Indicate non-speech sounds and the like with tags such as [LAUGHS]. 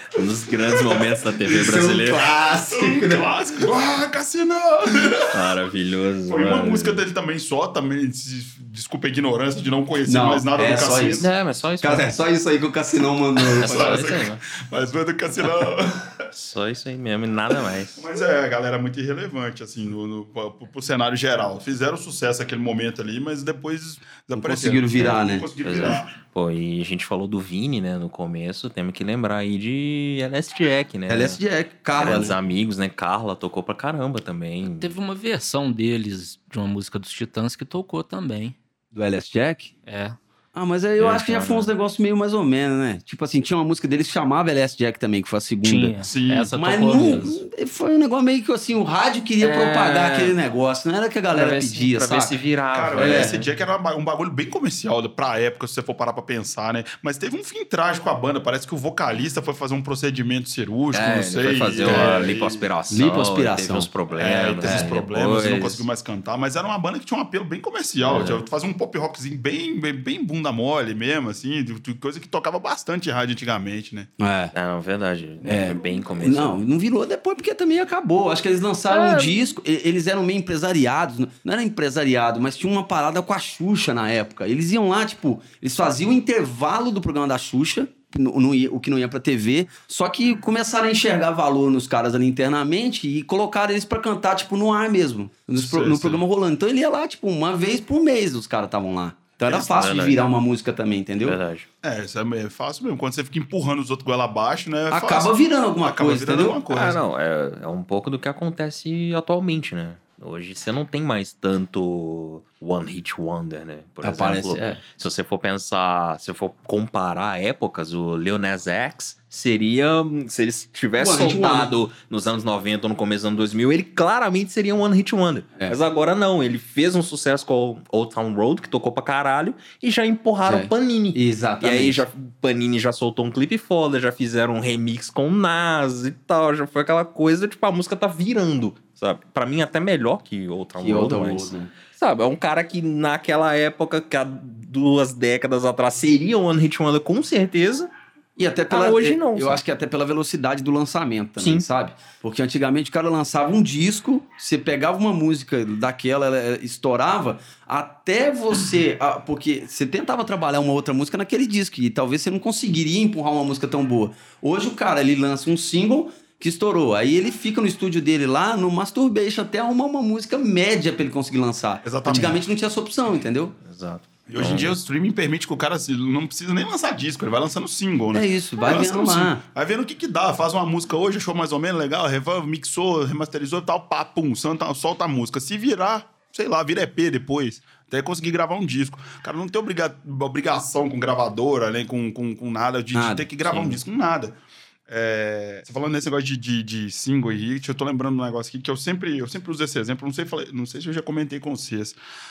Um dos grandes momentos da TV Isso é um brasileira. clássico. um clássico, ah, Cassinão! Maravilhoso. Foi uma mano. música dele também só, também, se- desculpa a ignorância de não conhecer Não, mais nada é do só Cassinão. isso. É, mas só isso. Cara, mesmo. é só isso aí que o Cassinão mandou. É só isso aí, mano. Mas foi do [LAUGHS] Cassinão. Só isso aí mesmo e nada mais. Mas é, a galera é muito irrelevante, assim, no, no, pro, pro cenário geral. Fizeram sucesso naquele momento ali, mas depois desapareceram. conseguiram virar, né? Não conseguiram Pois é. virar. Pô, e a gente falou do Vini, né, no começo. Temos que lembrar aí de LS Jack, né? LS Jack, cara. Grandes né? amigos, né? Carla tocou pra caramba também. Teve uma versão deles de uma música dos Titãs que tocou também. Do LS Jack? É. Ah, mas aí eu É, acho que já cara. foi uns negócios meio mais ou menos, né? Tipo assim, tinha uma música dele que chamava LS Jack também, que foi a segunda. Tinha. Sim. Essa Mas tocou não, mesmo. foi um negócio meio que assim, o rádio queria É. propagar aquele negócio, não era que a galera pra ver se- pedia, pra sabe? ver se virava. Cara, é. né? esse Jack era uma- um bagulho bem comercial pra época, se você for parar pra pensar, né? Mas teve um fim trágico com a banda. Parece que o vocalista foi fazer um procedimento cirúrgico, É, não ele sei. foi fazer é, uma e- lipoaspiração. Lipoaspiração. Teve uns É, problemas. e teve né, esses problemas, não depois. É. conseguiu mais cantar, mas era uma banda que tinha um apelo bem comercial. Tinha, fazia um pop rockzinho bem, bem, bem bunda mole mesmo, assim, de- de coisa que tocava bastante em rádio antigamente, né? É. Não, Ah, verdade. É. Foi bem comercial. Não, não virou depois porque também acabou. Acho que eles lançaram É. um disco, e- eles eram meio empresariados. não- Não era empresariado, mas tinha uma parada com a Xuxa na época. Eles iam lá, tipo, eles faziam o intervalo do programa da Xuxa, que não- não ia- o que não ia pra TV, só que começaram a enxergar valor nos caras ali internamente e colocaram eles pra cantar, tipo, no ar mesmo, nos pro- Sei, no sei. programa rolando. Então ele ia lá, tipo, uma vez por mês os caras estavam lá. Então era Eles- fácil de verdade. virar uma música também, entendeu? Verdade. É, isso é é fácil mesmo. Quando você fica empurrando os outros goela abaixo, né? é Acaba fácil. virando alguma Acaba coisa, virando entendeu? alguma coisa. Ah, não, é, é um pouco do que acontece atualmente, né? Hoje você não tem mais tanto One Hit Wonder, né? Por Aparece, exemplo, Tá é. se você for pensar, se eu for comparar épocas, o Lil Nas X seria. hum, Se ele tivesse One hit soltado nos anos 90 ou no começo dos anos 2000, ele claramente seria um One Hit Wonder. É. Mas agora não, ele fez um sucesso com o Old Town Road, que tocou pra caralho, e já empurraram É. Panini. E Exatamente. aí já Panini já soltou um clipe foda, já fizeram um remix com o Nas e tal, já foi aquela coisa, tipo, a música tá virando, sabe? Pra mim até melhor que outra E outra mas, outra, né? Sabe, é um cara que naquela época, que há duas décadas atrás, seria um One Hit Wonder com certeza. E até Pra pela. Ah, é, hoje não, Eu sabe? acho que até pela velocidade do lançamento também, Sim. sabe? Porque antigamente o cara lançava um disco, você pegava uma música daquela, ela eh, estourava, até [LAUGHS] você. ah, Porque você tentava trabalhar uma outra música naquele disco, e talvez você não conseguiria empurrar uma música tão boa. Hoje o cara, ele lança um single. Que estourou. Aí ele fica no estúdio dele lá, no Masturbation, até arrumar uma música média pra ele conseguir lançar. Exatamente. Antigamente não tinha essa opção, entendeu? Exato. E hoje em É. dia o streaming permite que o cara se- não precisa nem lançar disco, ele vai lançando single, né? É isso, vai Lança vendo um lá. single. Vai vendo o que que dá, faz uma música hoje, achou mais ou menos legal, revolve, mixou, remasterizou e tal, papum, santa, solta a música. Se virar, sei lá, vira EP depois, até conseguir gravar um disco. O cara não tem obriga- obrigação com gravadora, nem com, com, com nada, de, de Nada, ter que gravar sim. um disco, nada. É, você falando nesse negócio de, de, de single e hit, eu tô lembrando um negócio aqui que eu sempre, eu sempre uso esse exemplo, não sei, falei- não sei se eu já comentei com vocês.